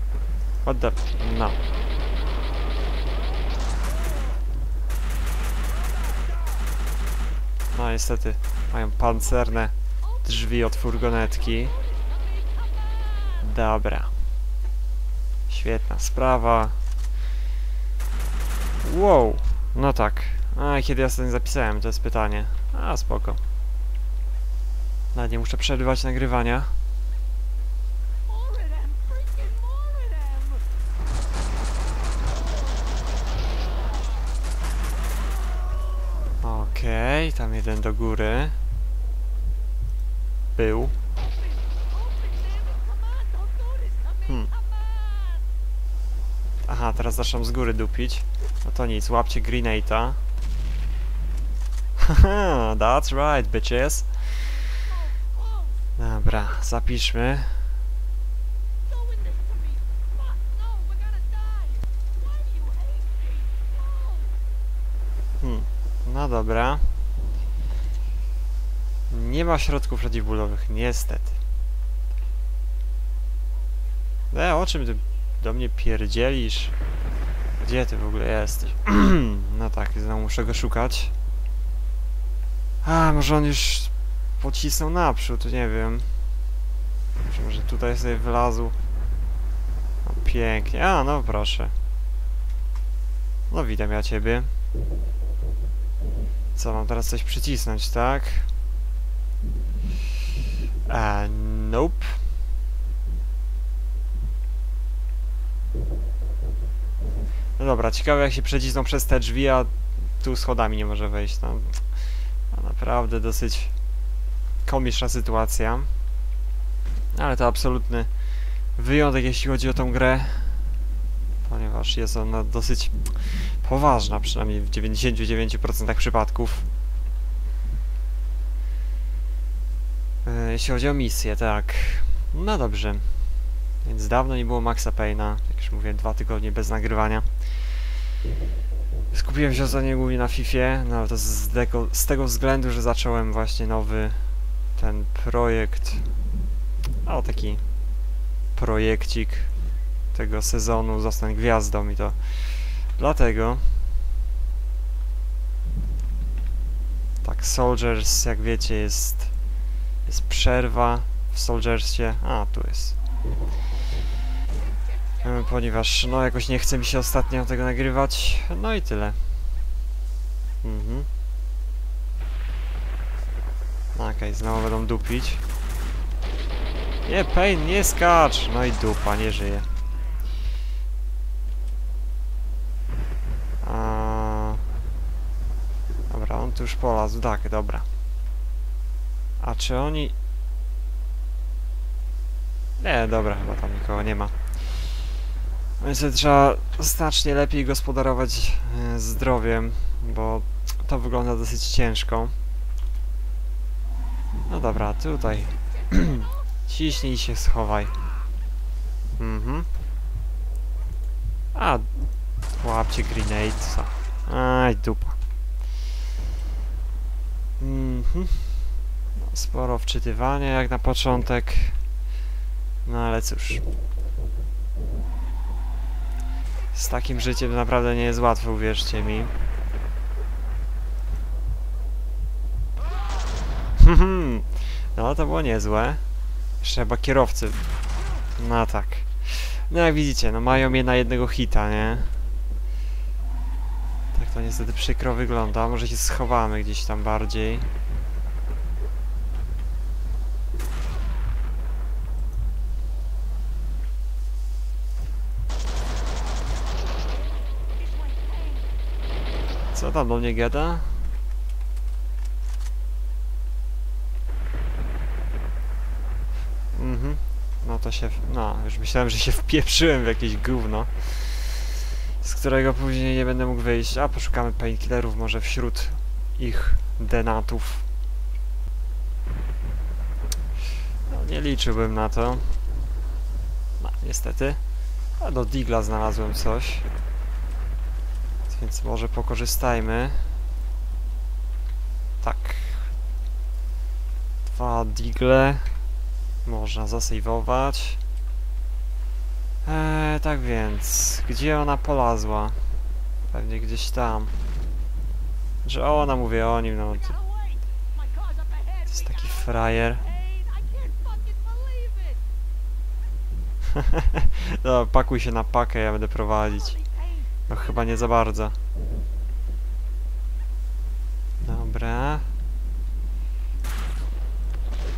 What the... No. No niestety, mają pancerne drzwi od furgonetki. Dobra. Świetna sprawa. Wow, no tak. A kiedy ja sobie zapisałem, to jest pytanie. A, spoko. Nawet nie muszę przerywać nagrywania. Tam jeden do góry. Był. Hmm. Aha, teraz zaczną z góry dupić. No to nic, łapcie Greenate'a. Haha, that's right, bitches. Dobra, zapiszmy. doing this to me? Fuck, no, we're gonna die. Why do you hate me? No. Hmm. No dobra. Nie ma środków przeciwbólowych, niestety. E, o czym ty do mnie pierdzielisz? Gdzie ty w ogóle jesteś? no tak, znowu muszę go szukać. A, może on już pocisnął naprzód, nie wiem. Może tutaj sobie wlazł? No, pięknie. A, no proszę. No witam ja ciebie. Co, mam teraz coś przycisnąć, tak? A, nope. No dobra, ciekawe jak się przecisną przez te drzwi, a tu schodami nie może wejść, no naprawdę dosyć komiczna sytuacja. Ale to absolutny wyjątek, jeśli chodzi o tą grę. Ponieważ jest ona dosyć poważna, przynajmniej w 99% przypadków. E, Jeśli chodzi o misję, tak. No dobrze. Więc dawno nie było Maxa Payne'a, jak już mówiłem, dwa tygodnie bez nagrywania. Skupiłem się ostatnio głównie na Fifie, no to z, deko, z tego względu, że zacząłem właśnie nowy ten projekt. O, taki projekcik tego sezonu Zostań Gwiazdą i to dlatego. Tak, Soldiers, jak wiecie, jest, jest przerwa w Soldiersie. A, tu jest. E, Ponieważ, no, jakoś nie chce mi się ostatnio tego nagrywać. No i tyle. Mhm. Okej, znowu będą dupić. Nie, Pain, nie skacz! No i dupa, nie żyje. A... Dobra, on tu już polazł, tak, dobra. A czy oni... Nie, dobra, chyba tam nikogo nie ma. Więc trzeba znacznie lepiej gospodarować e, zdrowiem, bo to wygląda dosyć ciężko. No dobra, tutaj. Ciśnij się schowaj. Mhm. A, łapcie grenade. Aj, dupa. Mhm. Sporo wczytywania jak na początek. No ale cóż. Z takim życiem naprawdę nie jest łatwo, uwierzcie mi. No to było niezłe. Jeszcze chyba kierowcy. No tak. No jak widzicie, no mają je na jednego hita, nie? Tak to niestety przykro wygląda. Może się schowamy gdzieś tam bardziej. Co tam do mnie gada? Mhm. No to się... No, już myślałem, że się wpieprzyłem w jakieś gówno. Z którego później nie będę mógł wyjść. A, poszukamy painkillerów może wśród ich denatów. No, nie liczyłbym na to. No, niestety. A do Digla znalazłem coś. Więc może pokorzystajmy. Tak. Dwa digle. Można zasejwować. Eee, tak więc, gdzie ona polazła? Pewnie gdzieś tam. Że ona, mówię o nim, no to, to jest taki frajer. no, pakuj się na pakę, ja będę prowadzić. No chyba nie za bardzo. Dobra.